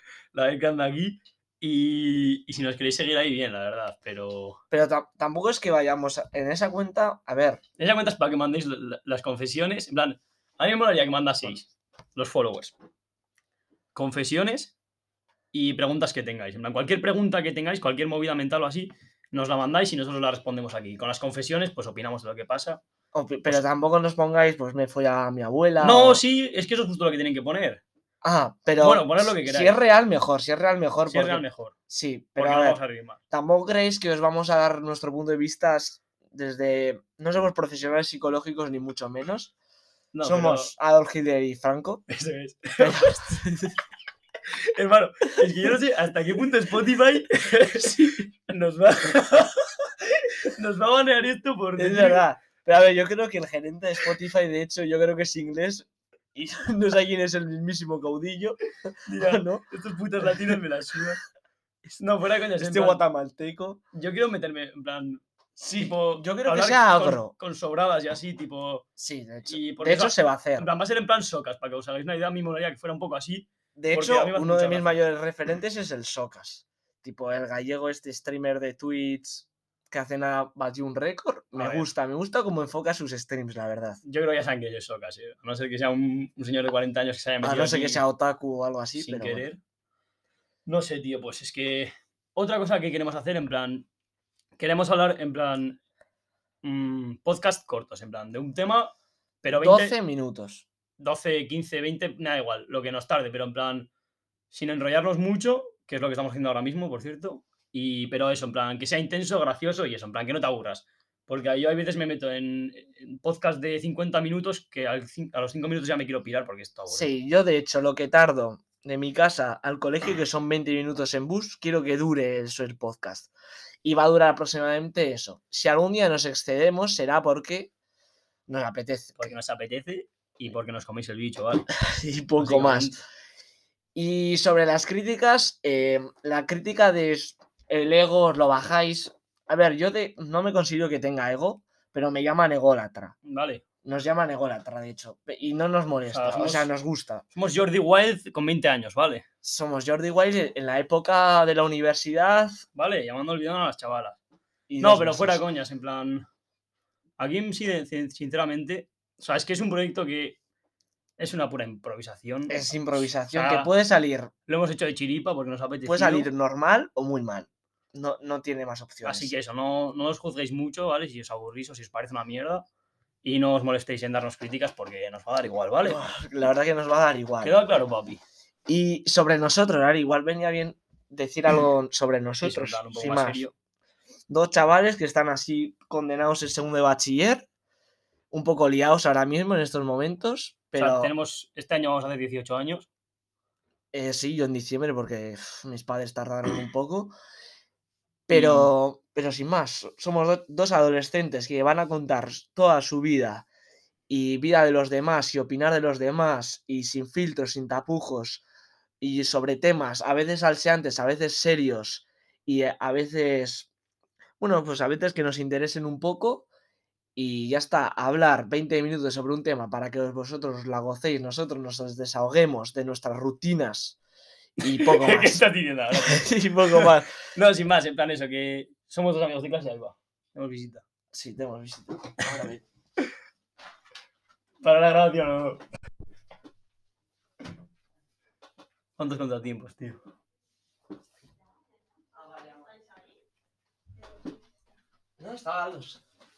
la ver que anda aquí, y, y si nos queréis seguir ahí, bien, la verdad, pero... Pero ta- tampoco es que vayamos a- en esa cuenta, a ver, Esa cuenta es para que mandéis la- la- las confesiones, en plan, a mí me molaría que mandaseis los followers. Confesiones y preguntas que tengáis. En plan, cualquier pregunta que tengáis, cualquier movida mental o así, nos la mandáis y nosotros la respondemos aquí. Con las confesiones, pues opinamos de lo que pasa. opi- pero tampoco nos pongáis, pues me fui a mi abuela. No, o- sí, es que eso es justo lo que tienen que poner. Ah, pero. Bueno, poned lo que si- Si queráis. es real, mejor. Si es real, mejor. Si es porque- real, mejor. Sí, pero Porque a no ver, vamos a rimar. tampoco creéis que os vamos a dar nuestro punto de vista s- desde. No somos profesionales psicológicos, ni mucho menos. No, pero- somos Adolf Hitler y Franco. Eso es. pero- Hermano, es que yo no sé hasta qué punto Spotify nos va, nos va a banear esto por Es decir- verdad. Pero a ver, yo creo que el gerente de Spotify, de hecho, yo creo que es inglés. Y no sé quién es el mismísimo caudillo, Mira, ¿no? estos putos latinos me la sudan. No, fuera coña. Este guatemalteco. Yo quiero meterme en plan. Sí, tipo, yo creo que hablar sea con- agro. Con, sobradas y así, tipo. Sí, de hecho. Y por De eso- hecho, se va a hacer. en plan, va a ser en plan socas, para que os hagáis una idea. A mí me molaría que fuera un poco así. De porque hecho, a mí me hace uno de mucha mis gracia. mayores referentes es el Socas. Tipo, el gallego, este streamer de Twitch que hacen a batió un récord. Me ver. gusta, me gusta cómo enfoca sus streams, la verdad. Yo creo que ya saben que yo soy casi. A no ser que sea un, un señor de 40 años que se haya A metido no ser que aquí sea otaku o algo así, sin pero bueno. querer. No sé, tío, pues es que. Otra cosa que queremos hacer, en plan. Queremos hablar, en plan. mm, podcast cortos, en plan, de un tema Pero 20, 12 minutos. 12, 15, 20, nada igual, lo que nos tarde, pero en plan, sin enrollarnos mucho, que es lo que estamos haciendo ahora mismo, por cierto, y pero eso, en plan, que sea intenso, gracioso y eso, en plan, que no te aburras. Porque yo a veces me meto en, en podcast de 50 minutos que al cin- a los 5 minutos ya me quiero pirar porque está aburrido. Sí, yo de hecho lo que tardo de mi casa al colegio, que son 20 minutos en bus, quiero que dure el Suer Podcast. Y va a durar aproximadamente eso. Si algún día nos excedemos, será porque nos apetece Porque nos apetece y porque nos coméis el bicho, ¿vale? y poco más. Básicamente. Y sobre las críticas, eh, la crítica de s- el ego os lo bajáis. A ver, yo de- no me considero que tenga ego, pero me llaman ególatra. Vale. Nos llaman ególatra, de hecho. pe- Y no nos molesta, o sea, somos- nos gusta. Somos Jordi Wild con 20 años, ¿vale? Somos Jordi Wild en la época de la universidad. ¿Vale? Llamando el bidón a las chavalas. y No, dos pero fuera meses. coñas, en plan. Aquí, en sí, de- sin- sinceramente, o sea, es que es un proyecto que es una pura improvisación. Es improvisación, sea, que puede salir, Lo hemos hecho de chiripa porque nos ha apetecido. puede salir normal o muy mal. No, no tiene más opciones. Así que eso, no, no os juzguéis mucho, ¿vale? Si os aburrís o si os parece una mierda. Y no os molestéis en darnos críticas porque nos va a dar igual, ¿vale? La verdad que nos va a dar igual. Queda claro, papi. Y sobre nosotros, ahora igual venía bien decir algo sobre nosotros. plan un poco sin más más. serio. Dos chavales que están así condenados en segundo de bachiller, un poco liados ahora mismo en estos momentos, O sea, pero tenemos, este año vamos a hacer 18 años. eh, sí, yo en diciembre porque uf, mis padres tardaron un poco. Pero, pero sin más, so- somos do- dos adolescentes que van a contar s- toda su vida y vida de los demás y opinar de los demás y sin filtros, sin tapujos y sobre temas a veces alseantes, a veces serios y eh, a veces, bueno, pues a veces que nos interesen un poco y ya está, hablar 20 minutos sobre un tema para que vosotros os la gocéis, nosotros nos desahoguemos de nuestras rutinas y poco ¿Qué más. estás diciendo ahora? y poco más. No, sin más, en plan eso, que somos dos amigos de clase y ahí va. Tenemos visita. Sí, tenemos visita. Ahora ve. Para la grabación, no. ¿Cuántos contratiempos, tío? Ah, No, estaba Aldous.